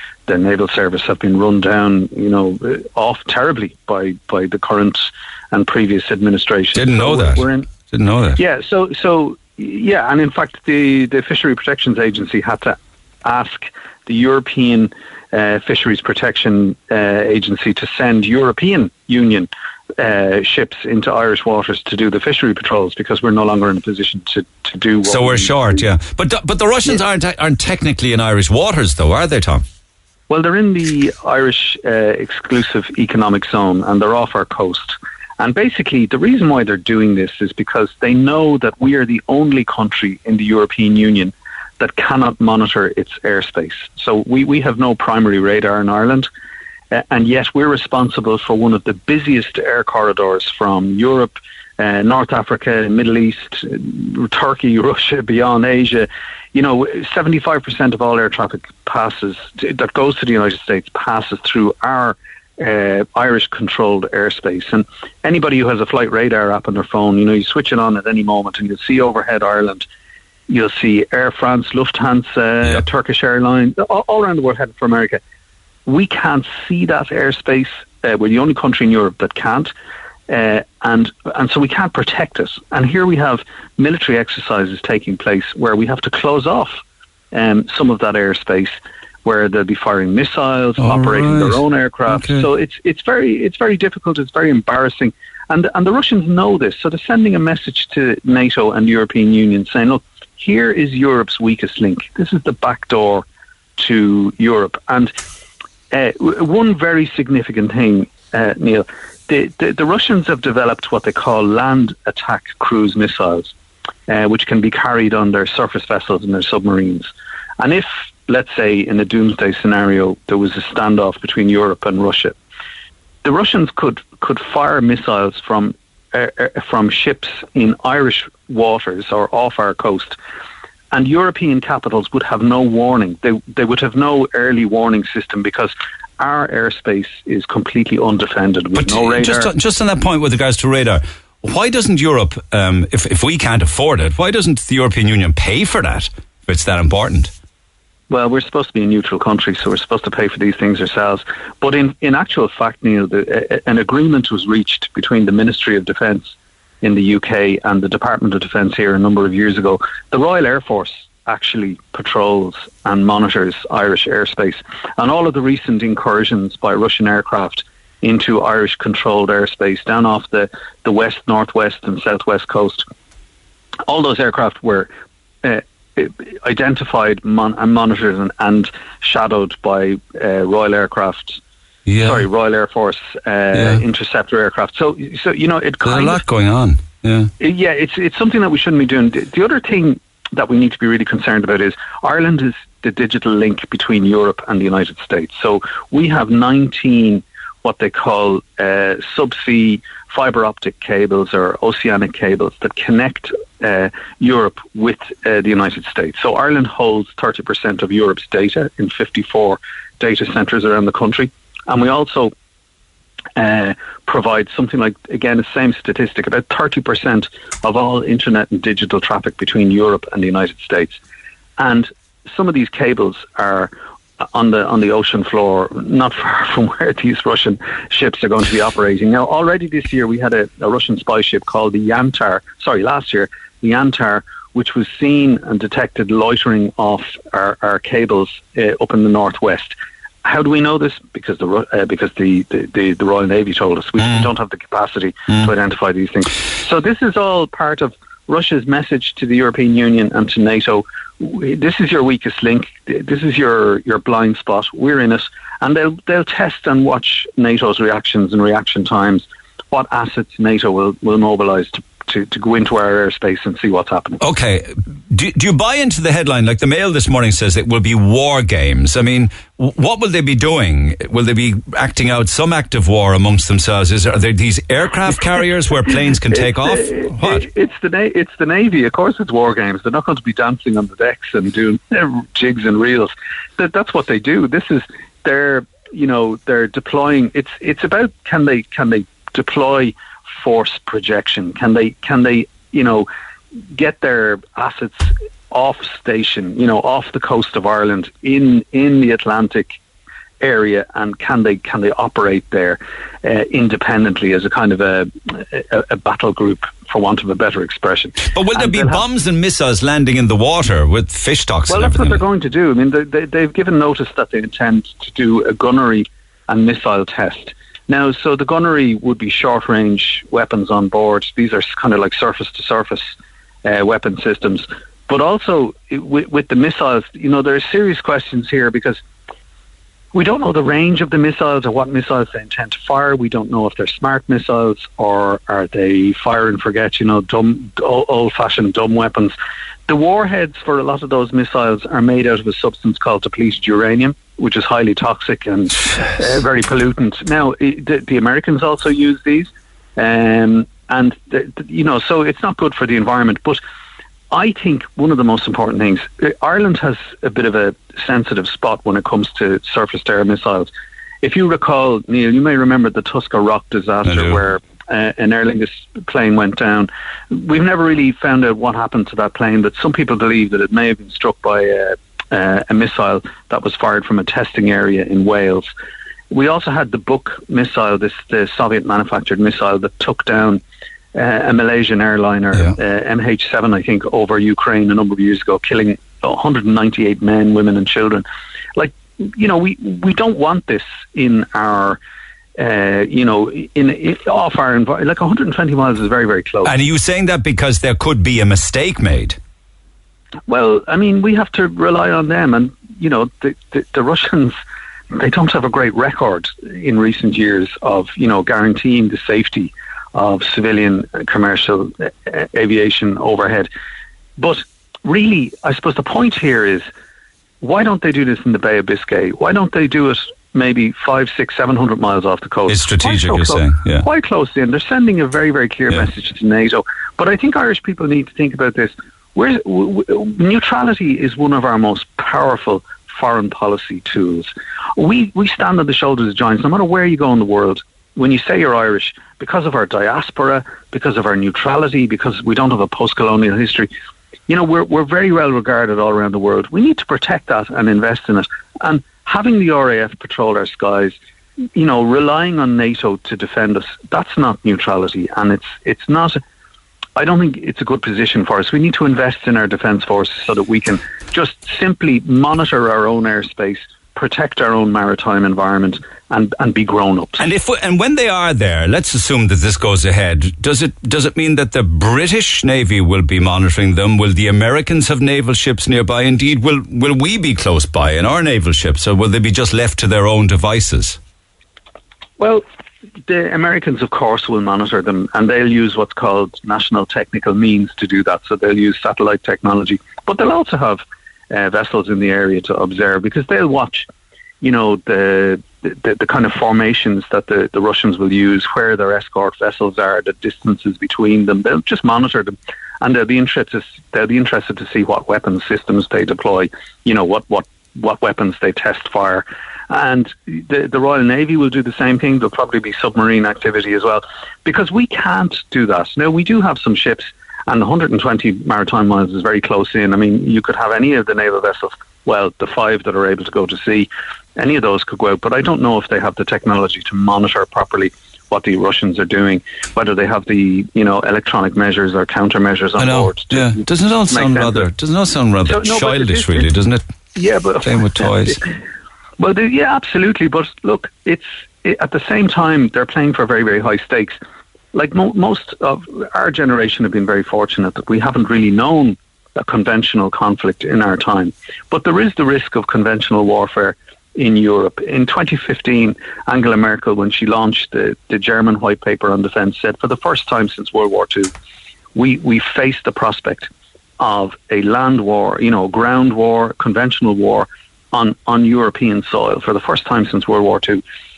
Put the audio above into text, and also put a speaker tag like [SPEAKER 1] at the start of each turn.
[SPEAKER 1] the naval service have been run down, you know, uh, off terribly by by the current and previous administration.
[SPEAKER 2] Didn't know
[SPEAKER 1] So
[SPEAKER 2] that.
[SPEAKER 1] We're in,
[SPEAKER 2] Didn't know that.
[SPEAKER 1] yeah, so so yeah, and in fact, the the Fishery Protections Agency had to ask the European uh, Fisheries Protection uh, Agency to send European Union uh, ships into Irish waters to do the fishery patrols because we're no longer in a position to, to do. What
[SPEAKER 2] So we're
[SPEAKER 1] we-
[SPEAKER 2] short, yeah. But the- but the Russians aren't aren't technically in Irish waters, though, are they, Tom?
[SPEAKER 1] Well, they're in the Irish uh, exclusive economic zone and they're off our coast. And basically, the reason why they're doing this is because they know that we are the only country in the European Union that cannot monitor its airspace. So we, we have no primary radar in Ireland. Uh, and yet we're responsible for one of the busiest air corridors from Europe, uh, North Africa, Middle East, uh, Turkey, Russia, beyond Asia. You know, 75% of all air traffic passes that goes to the United States passes through our uh, Irish controlled airspace. And anybody who has a flight radar app on their phone, you know, you switch it on at any moment and you'll see overhead Ireland. You'll see Air France, Lufthansa, Turkish Airlines, all, all around the world headed for America we can't see that airspace. Uh, we're the only country in Europe that can't, uh, and and so we can't protect it. And here we have military exercises taking place where we have to close off um, some of that airspace, where they'll be firing missiles,
[SPEAKER 2] All
[SPEAKER 1] operating their own aircraft.
[SPEAKER 2] Okay.
[SPEAKER 1] So it's it's very it's very difficult. It's very embarrassing. And and the Russians know this, so they're sending a message to NATO and the European Union saying, look, here is Europe's weakest link. This is the back door to Europe. And uh, one very significant thing, uh, Neil, the, the, the Russians have developed what they call land attack cruise missiles, uh, which can be carried on their surface vessels and their submarines. And if, let's say, in a doomsday scenario, there was a standoff between Europe and Russia, the Russians could, could fire missiles from uh, from ships in Irish waters or off our coast, and European capitals would have no warning. They they would have no early warning system because our airspace is completely undefended with
[SPEAKER 2] But
[SPEAKER 1] no radar.
[SPEAKER 2] just on, just on that point with regards to radar, why doesn't Europe, um, if if we can't afford it, why doesn't the European Union pay for that? If it's that important.
[SPEAKER 1] Well, we're supposed to be a neutral country, so we're supposed to pay for these things ourselves. But in, in actual fact, Neil, the, a, an agreement was reached between the Ministry of Defence in the UK and the Department of Defence here a number of years ago. The Royal Air Force actually patrols and monitors Irish airspace. And all of the recent incursions by Russian aircraft into Irish controlled airspace down off the, the west, northwest, and southwest coast, all those aircraft were uh, identified mon- and monitored and, and shadowed by uh, Royal Aircraft.
[SPEAKER 2] Yeah.
[SPEAKER 1] Sorry, Royal Air Force uh,
[SPEAKER 2] Yeah.
[SPEAKER 1] interceptor aircraft. So, so you know, it
[SPEAKER 2] There's a
[SPEAKER 1] kind of
[SPEAKER 2] lot going on. Yeah.
[SPEAKER 1] yeah, it's it's something that we shouldn't be doing. The, the other thing that we need to be really concerned about is Ireland is the digital link between Europe and the United States. So we have 19 what they call uh, subsea fiber optic cables or oceanic cables that connect uh, Europe with uh, the United States. So Ireland holds 30% of Europe's data in 54 data centres around the country. And we also uh, provide something like, again, the same statistic, about 30% of all internet and digital traffic between Europe and the United States. And some of these cables are on the on the ocean floor, not far from where these Russian ships are going to be operating. Now, already this year we had a, a Russian spy ship called the Yantar. Sorry, last year the Yantar, which was seen and detected loitering off our, our cables uh, up in the northwest. How do we know this? Because the uh, because the, the, the, the Royal Navy told us we don't have the capacity to identify these things. So this is all part of Russia's message to the European Union and to NATO. This is your weakest link. This is your, your blind spot. We're in it, and they'll they'll test and watch NATO's reactions and reaction times. What assets NATO will will mobilise to, to, to go into our airspace and see what's happening.
[SPEAKER 2] Okay. Do, do you buy into the headline? Like the Mail this morning says it will be war games. I mean, what will they be doing? Will they be acting out some act of war amongst themselves? Is are there these aircraft carriers where planes can take off?
[SPEAKER 1] It-
[SPEAKER 2] What?
[SPEAKER 1] it- it's the na- it's the navy. Of course, it's war games. They're not going to be dancing on the decks and doing jigs and reels. That, that's what they do. This is they're you know they're deploying. It's it's about can they can they deploy force projection? Can they can they you know get their assets off station? You know off the coast of Ireland in in the Atlantic area and can they can they operate there uh, independently as a kind of a, a, a battle group for want of a better expression.
[SPEAKER 2] But will there
[SPEAKER 1] And
[SPEAKER 2] be
[SPEAKER 1] they'll have-
[SPEAKER 2] bombs and missiles landing in the water with fish stocks
[SPEAKER 1] well, that's what they're going to do. I mean, they, they, they've given notice that they intend to do a gunnery and missile test. Now, so the gunnery would be short range weapons on board. These are kind of like surface to surface uh, weapon systems. But also with, with the missiles, you know, there are serious questions here because we don't know the range of the missiles or what missiles they intend to fire. We don't know if they're smart missiles or are they fire and forget, you know, dumb, old fashioned dumb weapons. The warheads for a lot of those missiles are made out of a substance called depleted uranium, which is highly toxic and uh, very pollutant. Now, the, the Americans also use these, um, and the, the- you know, so it's not good for the environment. But I think one of the most important things, uh, Ireland has a bit of a sensitive spot when it comes to surface to air missiles. If you recall, Neil, you may remember the Tusker Rock disaster where uh, an Aer Lingus plane went down. We've never really found out what happened to that plane, but some people believe that it may have been struck by a, uh, a missile that was fired from a testing area in Wales. We also had the Buk missile, this the Soviet manufactured missile that took down uh, a Malaysian airliner,
[SPEAKER 2] Yeah.
[SPEAKER 1] uh, MH7, I think, over Ukraine a number of years ago, killing 198 men, women, and children. Like, you know, we, we don't want this in our, uh, you know, in, in off our environment. Like 120 miles is very, very close.
[SPEAKER 2] and are you saying that because there could be a mistake made?
[SPEAKER 1] Well, I mean, we have to rely on them, and you know, the, the, the Russians they don't have a great record in recent years of you know guaranteeing the safety of civilian commercial aviation overhead. But really, I suppose the point here is why don't they do this in the Bay of Biscay? Why don't they do it maybe five, six, seven hundred miles off the coast?
[SPEAKER 2] It's strategic,
[SPEAKER 1] Quite
[SPEAKER 2] you're
[SPEAKER 1] close-
[SPEAKER 2] saying, yeah.
[SPEAKER 1] Quite close in. They're sending a very, very clear
[SPEAKER 2] Yeah.
[SPEAKER 1] message to NATO. But I think Irish people need to think about this. We're, w- w- neutrality is one of our most powerful foreign policy tools. We we stand on the shoulders of giants. No matter where you go in the world, when you say you're Irish, because of our diaspora, because of our neutrality, because we don't have a post-colonial history, you know, we're we're very well regarded all around the world. We need to protect that and invest in it. And having the RAF patrol our skies, you know, relying on NATO to defend us, that's not neutrality, and it's it's not. I don't think it's a good position for us. We need to invest in our defence forces so that we can just simply monitor our own airspace, protect our own maritime environment, and, and be grown ups.
[SPEAKER 2] And if and when they are there, let's assume that this goes ahead. Does it does it mean that the British Navy will be monitoring them? Will the Americans have naval ships nearby? Indeed, will will we be close by in our naval ships, or will they be just left to their own devices?
[SPEAKER 1] Well, the Americans, of course, will monitor them, and they'll use what's called national technical means to do that. So they'll use satellite technology, but they'll also have uh, vessels in the area to observe because they'll watch, you know, the the, the kind of formations that the, the Russians will use, where their escort vessels are, the distances between them. They'll just monitor them, and they'll be interested. They'll be interested to see what weapon systems they deploy. You know, what what what weapons they test fire. And the, the Royal Navy will do the same thing. There'll probably be submarine activity as well, because we can't do that. Now we do have some ships, and 120 maritime miles is very close in. I mean, you could have any of the naval vessels. Well, the five that are able to go to sea, any of those could go out. But I don't know if they have the technology to monitor properly what the Russians are doing, whether they have the you know electronic measures or countermeasures on
[SPEAKER 2] I know.
[SPEAKER 1] board.
[SPEAKER 2] Yeah. Doesn't it all sound rather? Doesn't it all sound rather
[SPEAKER 1] So, no,
[SPEAKER 2] childish?
[SPEAKER 1] it-
[SPEAKER 2] really,
[SPEAKER 1] it-
[SPEAKER 2] doesn't it?
[SPEAKER 1] Yeah, but
[SPEAKER 2] Playing with toys.
[SPEAKER 1] Well, they, yeah, absolutely. But look, it's it, at the same time they're playing for very, very high stakes. Like mo- most of our generation have been very fortunate that we haven't really known a conventional conflict in our time. But there is the risk of conventional warfare in Europe. In 2015, Angela Merkel, when she launched the, the German White Paper on Defence, said for the first time since World War II, we, we face the prospect of a land war, you know, ground war, conventional war on, on European soil for the first time since World War II.